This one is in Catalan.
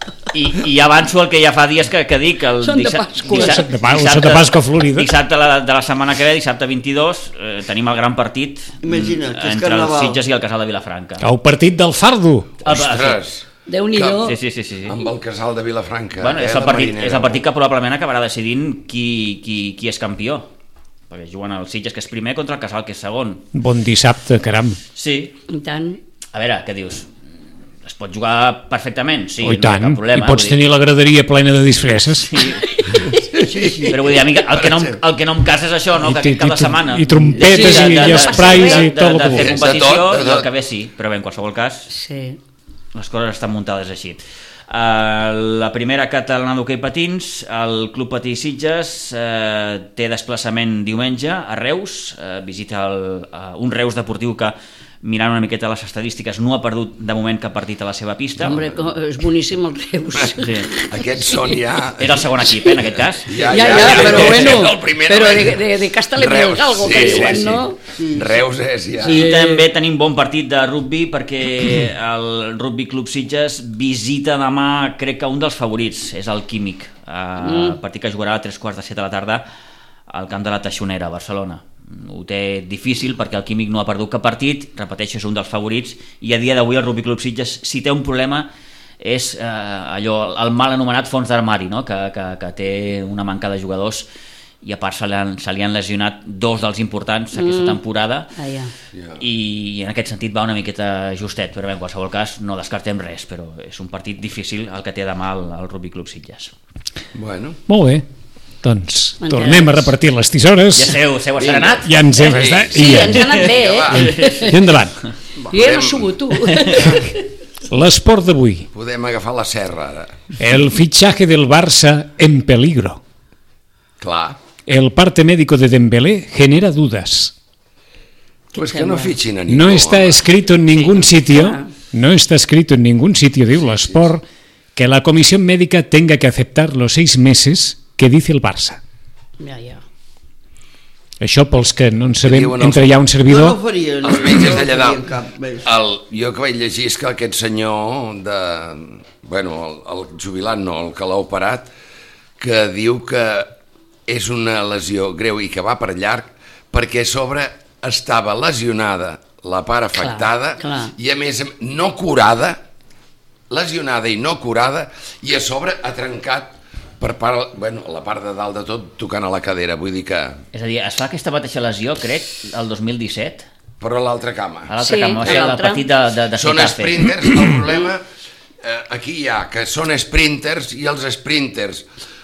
I, I avanço el que ja fa dies que, que dic. El Són de dissa- Pasqua. dissa- Són de Pasqua, són de Pasqua Florida. Dissabte la, de la setmana que ve, dissabte 22, eh, tenim el gran partit Imagina't, mm, que és entre Carnaval. els Sitges i el Casal de Vilafranca. El partit del fardo. Ah, va, Ostres! Déu-n'hi-do. Sí, sí, sí. sí, sí. Amb el casal de Vilafranca. Bueno, eh, és, el de partit, Marinera. és el partit que probablement acabarà decidint qui, qui, qui és campió. Perquè juguen el Sitges, que és primer, contra el Casal, que és segon. Bon dissabte, caram. Sí, I tant. a veure, què dius? Es pot jugar perfectament, sí, oh, i tant. no hi ha cap problema. I pots vull dir. tenir la graderia plena de disfresses. Sí, Sí, sí. Però vull dir, a mi el que no, em- el que no em casa és això, no? I Que ti- aquest cap i de tu- setmana... i trompetes i- i sprays de- i tot lo de, que de fer vulguis. competició De tot, de i el tot. que ve sí, però bé, en qualsevol cas, Sí. les coses estan muntades així. Uh, la primera catalana d'hoquei patins, el Club Patí Sitges uh, té desplaçament diumenge a Reus, uh, visita el, uh, un Reus deportiu que mirant una miqueta les estadístiques no ha perdut de moment cap partit a la seva pista Hombre, co- és boníssim el Reus. sí. Aquests són ja... era el segon equip eh, en aquest cas Ja, ja, però bueno, però de- de- de casta le pega Reus, algo, que diuen, no? Sí. Reus és ja... I Sí. també tenim bon partit de rugby perquè el Rugby Club Sitges visita demà, crec que un dels favorits, és el Químic. Uh, mm. Partit que jugarà a tres quarts de set de la tarda al camp de la Taixonera, a Barcelona. Ho té difícil perquè el Químic no ha perdut cap partit, repeteixo, és un dels favorits, i a dia d'avui el Rugby Club Sitges, si té un problema, és eh, allò, el mal anomenat fons d'armari, no? que, que, que té una manca de jugadors i a part se li han, se li han lesionat dos dels importants aquesta temporada Ah, ja. i en aquest sentit va una miqueta justet, però bé, en qualsevol cas no descartem res, però és un partit difícil el que té demà el, el Rugby Club Sitges. Bueno. Molt bé. Doncs M'encanta. tornem a repartir les tisores. Ja seu, seu asserenat? Ja ens hem Sí, estat. eh? Sí, I, ens ha anat bé, Va, eh? I endavant. Jo ja no subo, tu. L'esport d'avui. podem agafar la serra ara. El fichaje del Barça en peligro. Clar. El parte médico de Dembélé genera dudas. Pues que no fitxin a ningú. No está home. escrito en ningún sitio, no está escrito en ningún sitio, digo la Sport, que la comisión médica tenga que aceptar los seis meses que dice el Barça. Ja, ja. Això pels que no en sabem, diuen els- entre ja un No, no ho servidor, faria. No, Els metges Ah. no ho faria d'allà dalt. cap, més. El, jo que vaig llegir és que aquest senyor de... Bueno, el, el jubilant no, el que l'ha operat, que diu que és una lesió greu i que va per llarg perquè a sobre estava lesionada la part afectada clar. i a més no curada lesionada i no curada i a sobre ha trencat per part, bueno, la part de dalt de tot tocant a la cadera, vull dir que És a dir, es fa aquesta mateixa lesió, crec, el 2017, però a l'altra cama a l'altre Sí, sí, camp, no? a Això del l'altre. partit de, de, de són Getafe. sprinters, el problema eh, aquí hi ha que són sprinters i els sprinters